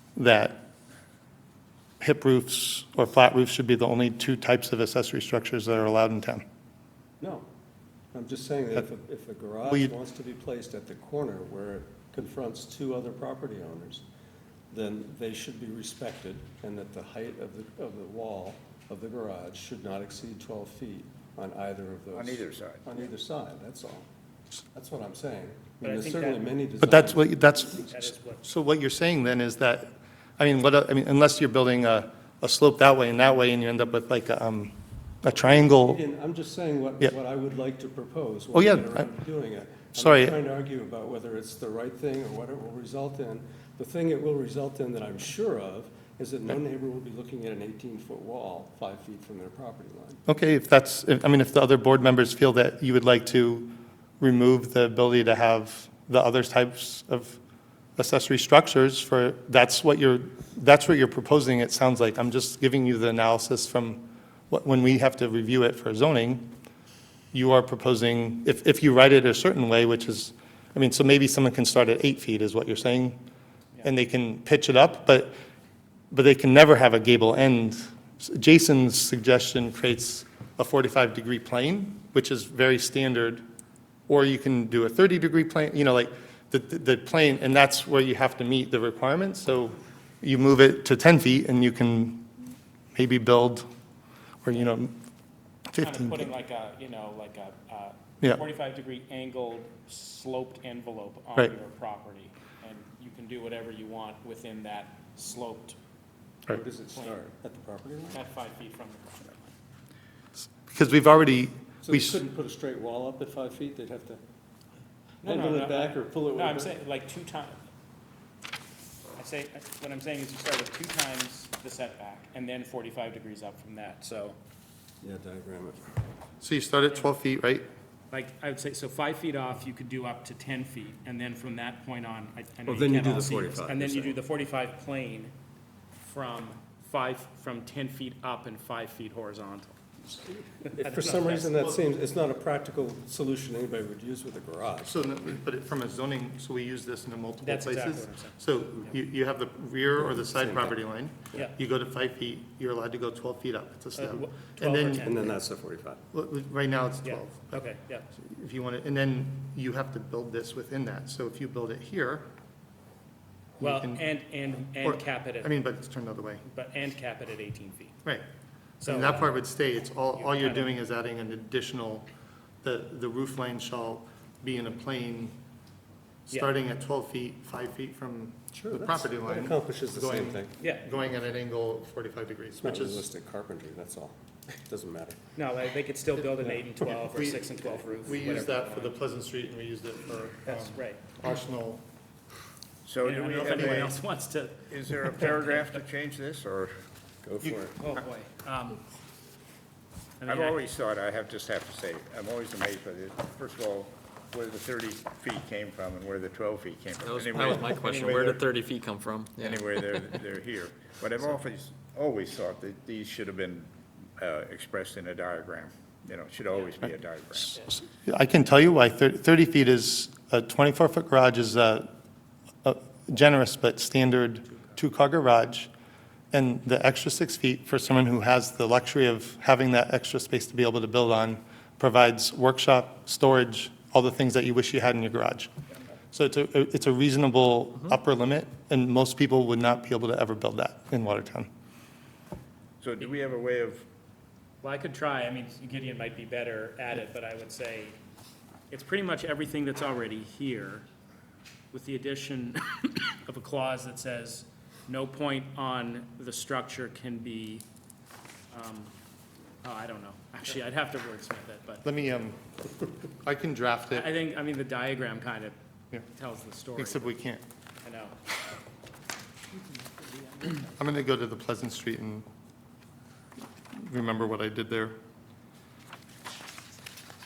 that hip roofs or flat roofs should be the only two types of accessory structures that are allowed in town. No, I'm just saying that if, a- if a Well, you- garage wants to be placed at the corner where it confronts two other property owners, then they should be respected, and that the height of the, of the wall of the garage should not exceed twelve feet on either of those. On either side. On either side, that's all. That's what I'm saying. I But I mean, there's think certainly that- many designs. But that's what, That that's, is what- so what you're saying then is that, I mean, what, I mean, unless you're building a, a slope that way and that way, and you end up with like, a, um, a triangle. Again, I'm just saying what, Yeah. what I would like to propose. Oh, when we yeah, get I- around to Doing it. Sorry. I'm not trying to argue about whether it's the right thing or what it will result in. The thing it will result in that I'm sure of is that no neighbor will be looking at an 18-foot wall five feet from their property line. Okay, if that's, if- I mean, if the other board members feel that you would like to remove the ability to have the other types of accessory structures for, that's what you're, that's what you're proposing, it sounds like. I'm just giving you the analysis from, what- when we have to review it for zoning, you are proposing, if, if you write it a certain way, which is, I mean, so maybe someone can start at eight feet, is what you're saying? And they can pitch it up, but, but they can never have a gable end. Jason's suggestion creates a 45-degree plane, which is very standard, or you can do a 30-degree plane, you know, like, the, the the plane, and that's where you have to meet the requirements, so you move it to 10 feet, and you can maybe build, or, you know, kind of 15 feet. putting like a, you know, like a Yeah. uh, 45-degree angled sloped envelope on Right. your property, and you can do whatever you want within that sloped, Where Right. does it start? At the property line? not five feet from the property line. Because we've already, So we, they s- couldn't put a straight wall up at five feet? They'd have to No, no, angle no, it back or pull it way No, I'm back? saying, like, two times, I say, what I'm saying is you start with two times the setback, and then 45 degrees up from that, so, Yeah, diagram it. so you start at 12 feet, right? like, I would say, so five feet off, you could do up to 10 feet, and then from that point on, I- I know Well, you then you can't do all the see this. 45, And then you're you do the 45 plane from five, from 10 feet up and five feet horizontal. If for some reason that seems, it's not a practical solution anybody would use with a garage. So, no, but it- from a zoning, so we use this in multiple That's places? exactly what I'm saying. So you, you have the rear or the side property line? Yeah. Uh, You go to five feet, you're allowed to go twelve feet up, it's a step. wh- And 12 or then, 10. And then that's the 45. well, right now it's Yeah, twelve. okay, yeah. If you want to, and then you have to build this within that, so if you build it here. you Well, can- and, and, or- and cap it I at, mean, but it's turned the other way, but, and cap it at 18 feet. right. So, um, And that part would stay, it's all, you all you're kinda- doing is adding an additional, the, the roof line shall be in a plane, Yeah. starting at twelve feet, five feet from Sure, the that's- property line. That accomplishes the same going- thing. Yeah, going at an angle of 45 degrees, It's not which is, realistic carpentry, that's all. Doesn't matter. no, like, they could still build an eight and 12 or We- six and 12 roof. we whatever used they that for the want. Pleasant Street and we used it for That's um, right. Arsenal. So And I do don't we know have if anyone a, else wants to, is there a paragraph to change this, or? Go for it. oh, boy. Um, I mean, I've I- always thought, I have, just have to say, I'm always amazed by this. First of all, where the thirty feet came from and where the twelve feet came from. That was, that Anyway- was my question, anyway, where they're- did thirty feet come from? Yeah. Anyway, they're, they're here. But I've always, always thought that these should have been uh, expressed in a diagram. You know, it should always be a diagram. I can tell you why 30 30 feet is, a 24-foot garage is a a generous but standard two-car garage, and the extra six feet for someone who has the luxury of having that extra space to be able to build on provides workshop, storage, all the things that you wish you had in your garage. So it's a, it's a reasonable upper limit, and most people would not be able to ever build that in Watertown. So do we have a way of, Well, I could try, I mean, Gideon might be better at it, but I would say it's pretty much everything that's already here, with the addition of a clause that says, no point on the structure can be, um, oh, I don't know, actually, I'd have to wordsmith it, but Let me, um, I can draft I it, think, I mean, the diagram kind of Yeah. tells the story, except we can't. I know. I'm going to go to the Pleasant Street and remember what I did there.